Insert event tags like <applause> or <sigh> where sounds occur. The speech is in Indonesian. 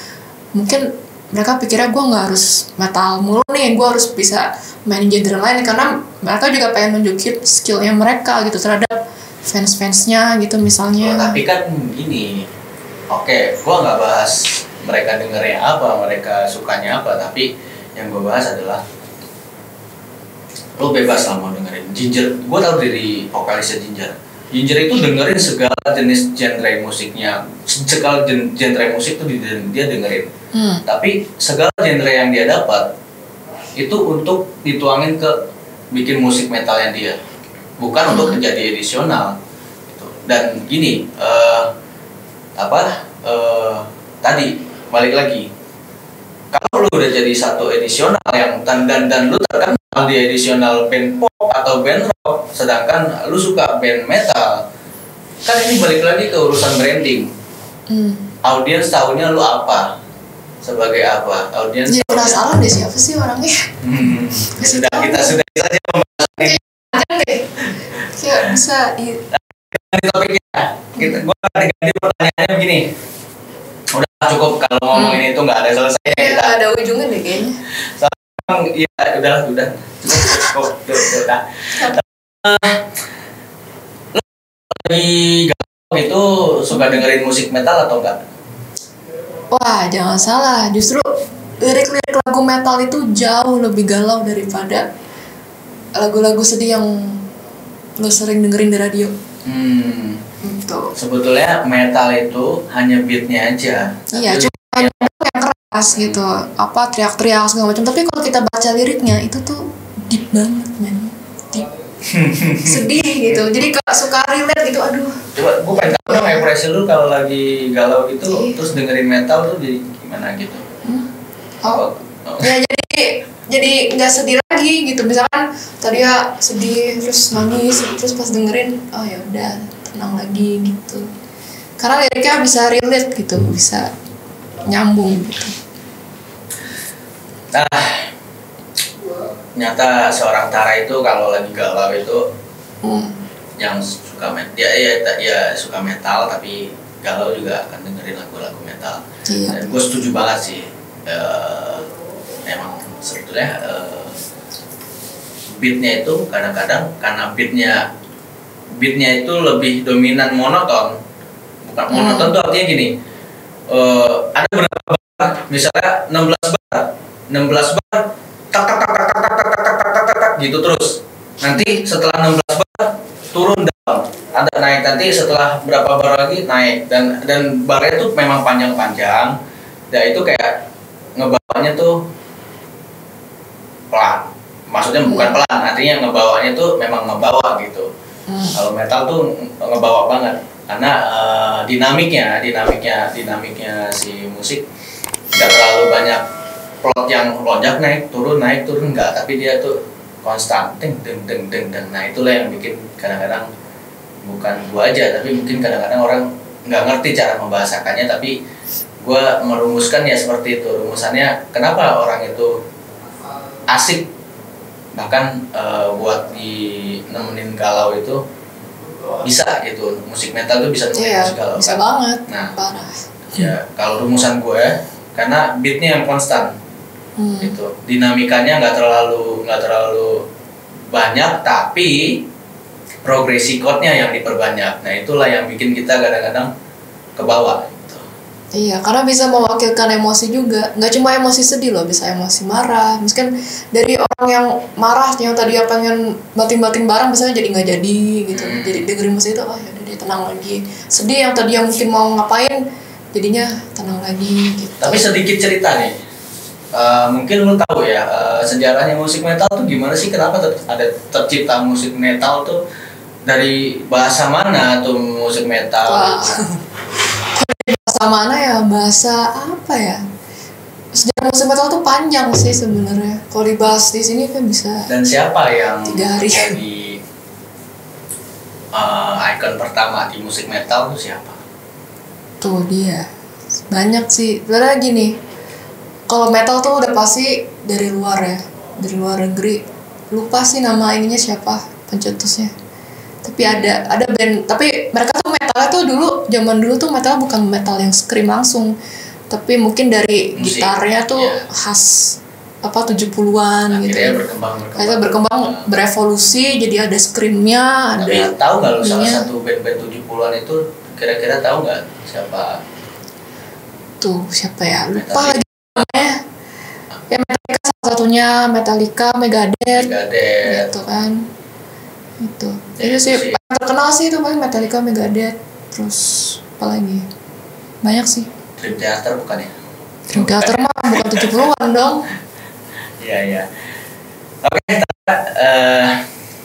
Mungkin mereka pikirnya gue nggak harus metal mulu nih gue harus bisa main genre lain. Karena mereka juga pengen nunjukin skillnya mereka gitu terhadap fans-fansnya gitu Oh, misalnya tapi kan gini oke gua nggak bahas mereka dengernya apa mereka sukanya apa tapi yang gua bahas adalah lo bebas lah mau dengerin Ginger. Gua tahu dari vokalisnya Ginger Ginger itu dengerin segala jenis genre musiknya. Segala gen- genre musik tuh dia, dengerin. Hmm. tapi segala genre yang dia dapat itu untuk dituangin ke bikin musik metalnya dia. Bukan untuk menjadi edisional. Gitu. dan gini eh, apa eh, tadi balik lagi. Kalau lu udah jadi satu edisional yang dan dan, dan lu terkenal di edisional band pop atau band rock sedangkan lu suka band metal kan ini balik lagi ke urusan branding. Hmm. audiens tahunya lu apa? Sebagai apa? Audiens jadi tahunya- penasaran deh siapa sih orangnya? Hmm, ya sudah kita sudah saja membahas ini Jangan deh. Kayak bisa di topiknya. Kita gua akan ganti pertanyaannya begini. Udah cukup kalau ngomong ini itu nggak ada selesai. Kayak kita ada ujungnya deh kayaknya iya udah udah cukup cukup. Nah, lu lagi galau itu suka dengerin musik metal atau enggak Wah, jangan salah. Justru lirik-lirik lagu metal itu jauh lebih galau daripada lagu-lagu sedih yang lo sering dengerin di radio. hmm, Gitu. sebetulnya metal itu hanya beatnya aja Iya, cuma gitu. Apa teriak-teriak segala macam. Tapi kalau kita baca liriknya itu tuh deep banget, men. Deep. <laughs> sedih gitu. Jadi kalau suka relate gitu, aduh. Coba gue pengen tahu dong ekspresi lu kalau lagi galau gitu Iya. terus dengerin metal tuh jadi gimana gitu. Hmm. Oh, Oh, ya jadi jadi nggak sedih lagi gitu misalkan tadi ya sedih terus nangis terus pas dengerin oh ya udah tenang lagi gitu karena liriknya bisa relate gitu bisa nyambung gitu Nah, nyata seorang Tara itu kalau lagi galau itu hmm. yang suka met ya, ya, ya suka metal tapi galau juga akan dengerin lagu-lagu metal. iya Dan gue setuju banget sih. Eh, emang sebetulnya eh, beatnya itu kadang-kadang karena beatnya beatnya itu lebih dominan monoton. Bukan Hmm. monoton tuh artinya gini. eh, ada beberapa bar, misalnya 16 bar, 16 bar tak tak tak tak tak tak tak tak tak tak tak tak gitu terus. Nanti setelah 16 bar turun down. Ada naik nanti setelah berapa bar lagi naik dan dan barnya tuh memang panjang-panjang. Dan itu kayak ngebawanya tuh pelan. Maksudnya bukan pelan, artinya ngebawanya tuh memang ngebawa gitu. Hmm. Kalau metal tuh ngebawa banget karena eh, dinamiknya dinamiknya dinamiknya si musik nggak terlalu banyak plot yang lonjak naik turun naik turun enggak tapi dia tuh konstan deng deng deng deng deng nah itulah yang bikin kadang-kadang bukan gua aja tapi mungkin kadang-kadang orang nggak ngerti cara membahasakannya tapi gua merumuskan ya seperti itu rumusannya kenapa orang itu asik bahkan eh, buat di nemenin galau itu bisa gitu musik metal tuh bisa nemenin Iya, musik galau bisa kan? banget. Nah. Parah. ya kalau rumusan gue karena beatnya yang konstan Hmm. gitu dinamikanya nggak terlalu nggak terlalu banyak tapi progresi chordnya yang diperbanyak nah itulah yang bikin kita kadang-kadang ke bawah gitu. Iya, karena bisa mewakilkan emosi juga. Nggak cuma emosi sedih loh, bisa emosi marah. Mungkin dari orang yang marah, yang tadi pengen batin-batin barang, misalnya jadi nggak jadi gitu. Hmm. Jadi dengerin musik itu, oh ya dia tenang lagi. Sedih yang tadi yang mungkin mau ngapain, jadinya tenang lagi gitu. tapi sedikit cerita nih Eh, mungkin lu tahu ya eh, sejarahnya musik metal tuh gimana sih kenapa ter- ada tercipta musik metal tuh dari bahasa mana tuh musik metal Wah. bahasa mana ya? Bahasa apa ya? Sejarah musik metal tuh panjang sih sebenarnya. Kalau dibahas di sini kan bisa dan siapa yang Tiga hari. jadi eh, ikon pertama di musik metal tuh siapa? Tuh dia banyak sih. Sebenarnya gini, kalau metal tuh udah pasti dari luar ya, dari luar negeri. Lupa sih nama ininya siapa pencetusnya. Tapi ada ada band, tapi mereka tuh metalnya tuh dulu zaman dulu tuh metal bukan metal yang scream langsung, tapi mungkin dari Musik, gitarnya tuh iya. khas apa 70-an gitu. akhirnya berkembang berkembang Akhirnya berkembang berevolusi jadi ada screamnya, ada tapi tahu nggak lu salah satu band-band 70-an itu kira-kira tahu nggak siapa tuh siapa ya lupa Metallica. lagi ya Metallica salah satunya Metallica Megadeth Megadeth gitu kan itu Ya, itu sih sih. paling terkenal sih itu paling Metallica Megadeth terus apa lagi banyak sih Dream Theater bukan ya? Dream Theater mah bukan 70-an dong <laughs> Iya iya. Oke, Tata, eh